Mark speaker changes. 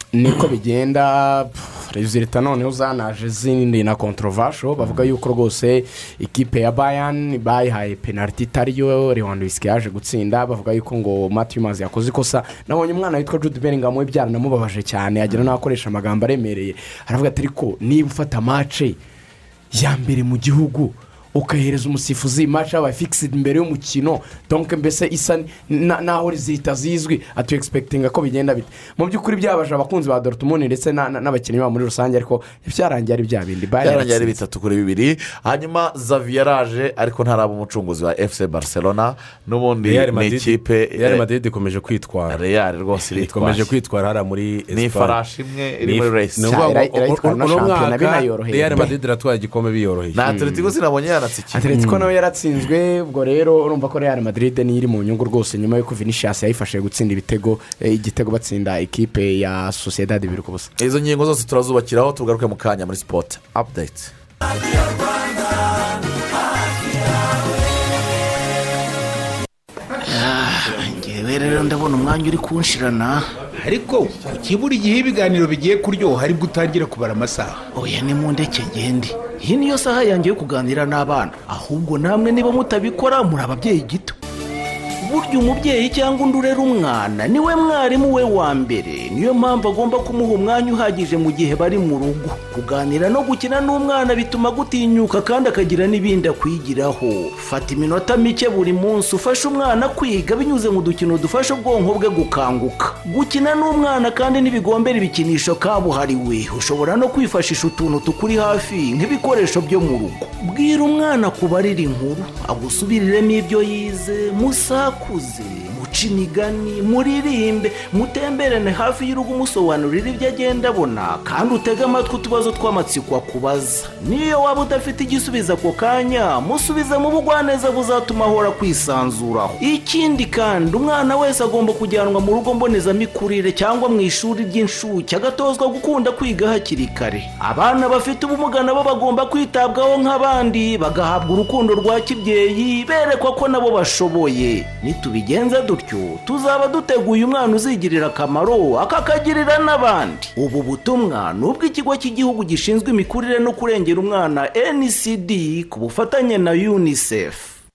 Speaker 1: Niko bigenda rezilita noneho zanaje zindi na kontrovasho bavuga yuko rwose ikipe ya bayani bayihaye penaliti itariyo rewandowski yaje gutsinda bavuga yuko ngo matiyu mazi yakoze ikosa. Nabonye umwana witwa jude beringamu we byaranamubabaje cyane agira n'aho akoresha amagambo aremereye. Aravuga ati ariko niba ufata mace ya mbere mu gihugu ukahereza umusifuzi mace yabaye fikisidi mbere y'umukino. Donke mbese isa na- naho zihita zizwi atu egispekitinga ko bigenda bite? Mu by'ukuri byabaje abakunzi ba dorutmuni ndetse na- na- n'abakinnyi babo muri rusange ariko byarangiye ari bya bindi.
Speaker 2: Byarangiye ari bitatu kuri bibiri. Hanyuma zavi yaraje ariko ntaraba umucunguzi wa efuse barcelona n'ubundi ni ikipe
Speaker 3: Real Madrid ikomeje kwitwara.
Speaker 2: Real rwose
Speaker 3: ikomeje kwitwara hariya muri
Speaker 2: ni ifarashi imwe iri
Speaker 3: Ni-
Speaker 2: muri resi
Speaker 3: ni ukuvuga ngo
Speaker 1: Ira- irayitwara na
Speaker 3: uno
Speaker 1: shampiyona
Speaker 3: mwaka
Speaker 1: binayoroheye.
Speaker 3: real madrid iratwara igikombe biyoroheye
Speaker 2: na atletico sinabonye yanatsikiye
Speaker 1: atletico nawe yaratsinzwe ubwo rero urumva ko real madrid niyo iri mu nyungu rwose nyuma y'uko vinicius yayifashije gutsinda ibitego eh, igitego batsinda ikipe ya sosiyete bibiri ku busa.
Speaker 2: Izo ngingo zose turazubakiraho tugaruke mu kanya muri sipoti apudeti
Speaker 4: ngewe rero ndabona umwanya uri kunshirana.
Speaker 5: Ariko kuki buri gihe ibiganiro bigiye kuryoha ari bwo utangira kubara amasaha?
Speaker 4: Oya ni mu ndeke ngende iyi niyo saha yanjye yo kuganira n'abana. Ahubwo namwe niba mutabikora muri ababyeyi gito. Burya umubyeyi cyangwa undi urera umwana ni we mwarimu we wa mbere. Niyo mpamvu agomba kumuha umwanya uhagije mu gihe bari mu rugo. Kuganira no gukina n'umwana bituma gutinyuka kandi akagira n'ibindi akwigiraho. Fata iminota mike buri munsi ufashe umwana kwiga binyuze mu dukino dufasha ubwonko bwe gukanguka. Gukina n'umwana kandi ntibigombera ibikinisho kabuhariwe. Ushobora no kwifashisha utuntu tukuri hafi nk'ibikoresho byo mu rugo. Bwira umwana kubarira inkuru agusubiriremo ibyo yize musakuze muce imigani muririmbe. Mutemberane hafi y'urugo umusobanurira ibyo agenda abona. Kandi utege amatwi utubazo tw'amatsiko akubaza. Niyo waba udafite igisubizo ako kanya musubize mu bugwaneza buzatuma ahora kwisanzuraho ikindi kandi umwana wese agomba kujyanwa mu rugo mbonezamikurire cyangwa mu ishuri ry'inshuke agatozwa gukunda kwiga hakiri kare. Abana bafite ubumuga nabo bagomba kwitabwaho nk'abandi bagahabwa urukundo rwa kibyeyi berekwa ko nabo bashoboye. Nitubigenza dutyo tuzaba duteguye umwana uzigirira akamaro akakagirira n'abandi. Ubu butumwa ni ubw'ikigo cy'igihugu gishinzwe imikurire no kurengera umwana ncd ku bufatanye na unicef.